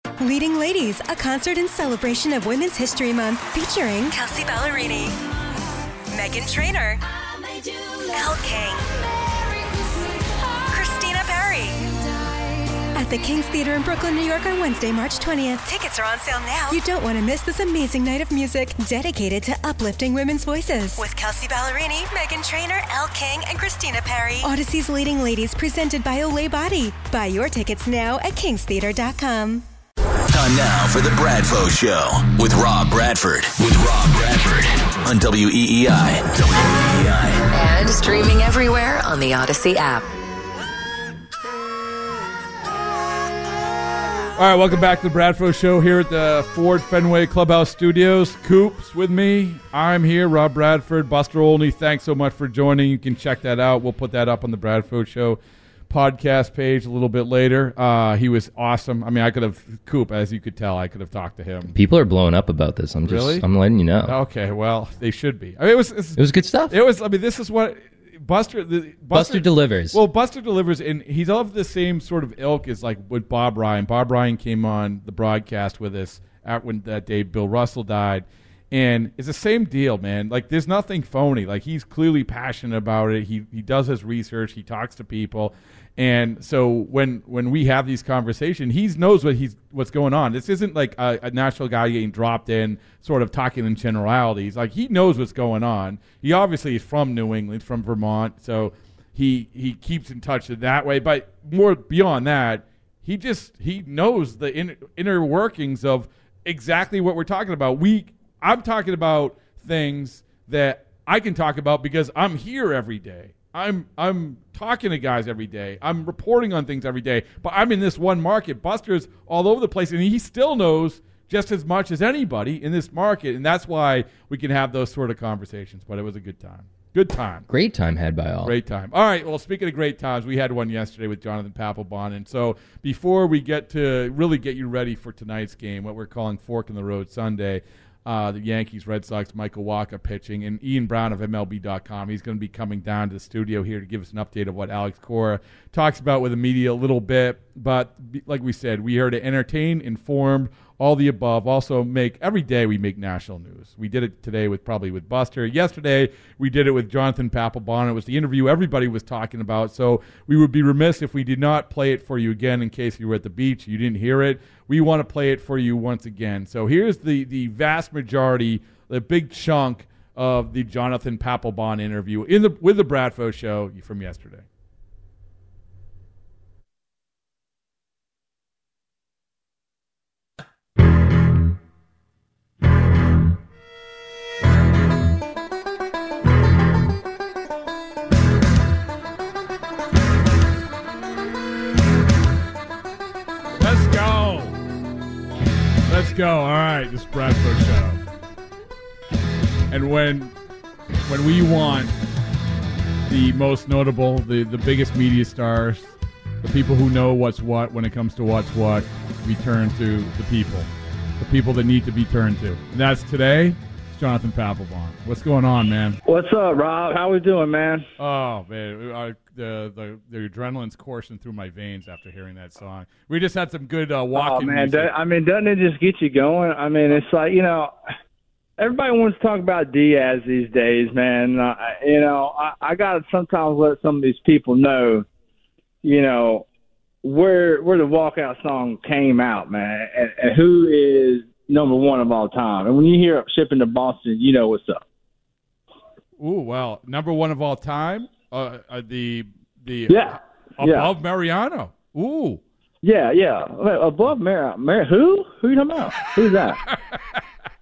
Leading Ladies, a concert in celebration of Women's History Month featuring Kelsea Ballerini, Meghan Trainor, Elle King, Christina Perri. At the King's Theater in Brooklyn, New York on Wednesday, March 20th. Tickets are on sale now. You don't want to miss this amazing night of music dedicated to uplifting women's voices. With Kelsea Ballerini, Meghan Trainor, Elle King, and Christina Perri. Odyssey's Leading Ladies presented by Olay Body. Buy your tickets now at kingstheater.com. Time now for the Bradfo Show with Rob Bradford. With Rob Bradford on WEEI. WEEI. And streaming everywhere on the Odyssey app. All right, welcome back to the Bradford Show here at the Ford Fenway Clubhouse Studios. Coops with me. I'm here, Rob Bradford, Buster Olney. Thanks so much for joining. You can check that out. We'll put that up on the Bradford Show podcast page a little bit later. Uh, he was awesome. I mean, I could have Coop, as you could tell, I could have talked to him. People are blowing up about this. I'm just, Really? I'm letting you know. Okay, well, they should be. I mean, it was. It was good stuff. It was. I mean, this is what Buster. The, Buster delivers. Well, Buster delivers, and he's of the same sort of ilk as like with Bob Ryan. Bob Ryan came on the broadcast with us at when that day Bill Russell died, and it's the same deal, man. Like, there's nothing phony. Like, he's clearly passionate about it. He he does his research. He talks to people. And so when when we have these conversations, he knows what he's what's going on. This isn't like a, a national guy getting dropped in, sort of talking in generalities. Like he knows what's going on. He obviously is from New England, from Vermont, so he he keeps in touch in that way. But more beyond that, he just he knows the inner, inner workings of exactly what we're talking about. We I'm talking about things that I can talk about because I'm here every day. I'm I'm talking to guys every day. I'm reporting on things every day. But I'm in this one market. Buster's all over the place, and he still knows just as much as anybody in this market, and that's why we can have those sort of conversations. But it was a good time. Good time. Great time had by all. Great time. All right. Well, speaking of great times, we had one yesterday with Jonathan Papelbon. And so before we get to really get you ready for tonight's game, what we're calling Fork in the Road Sunday, uh, the Yankees, Red Sox, Michael Wacha pitching, and Ian Brown of MLB.com. He's going to be coming down to the studio here to give us an update of what Alex Cora talks about with the media a little bit. But like we said, we are to entertain, inform, all the above. Also, make every day we make national news. We did it today with probably with Buster. Yesterday we did it with Jonathan Papelbon. It was the interview everybody was talking about. So we would be remiss if we did not play it for you again in case you were at the beach you didn't hear it. We want to play it for you once again. So here's the the vast majority, the big chunk of the Jonathan Papelbon interview in the with the Bradfo show from yesterday. Go. All right, this Bradford show. And when when we want the most notable, the the biggest media stars, the people who know what's what when it comes to what's what, we turn to the people, the people that need to be turned to. And that's today. It's Jonathan Papelbon. What's going on, man? What's up, Rob? How we doing, man? Oh man, I, the, the the adrenaline's coursing through my veins after hearing that song. We just had some good uh, Oh walking. man, music. do- I mean, doesn't it just get you going? I mean, it's like you know, everybody wants to talk about Diaz these days, man. Uh, you know, I, I got to sometimes let some of these people know, you know, where where the walkout song came out, man, and, and who is number one of all time. And when you hear shipping to Boston, you know what's up. Ooh, well, number one of all time. Uh, uh, the the Yeah, above Mariano. Ooh, Yeah, yeah. Above Mary, Mary, who? Who you talking about? Who's that?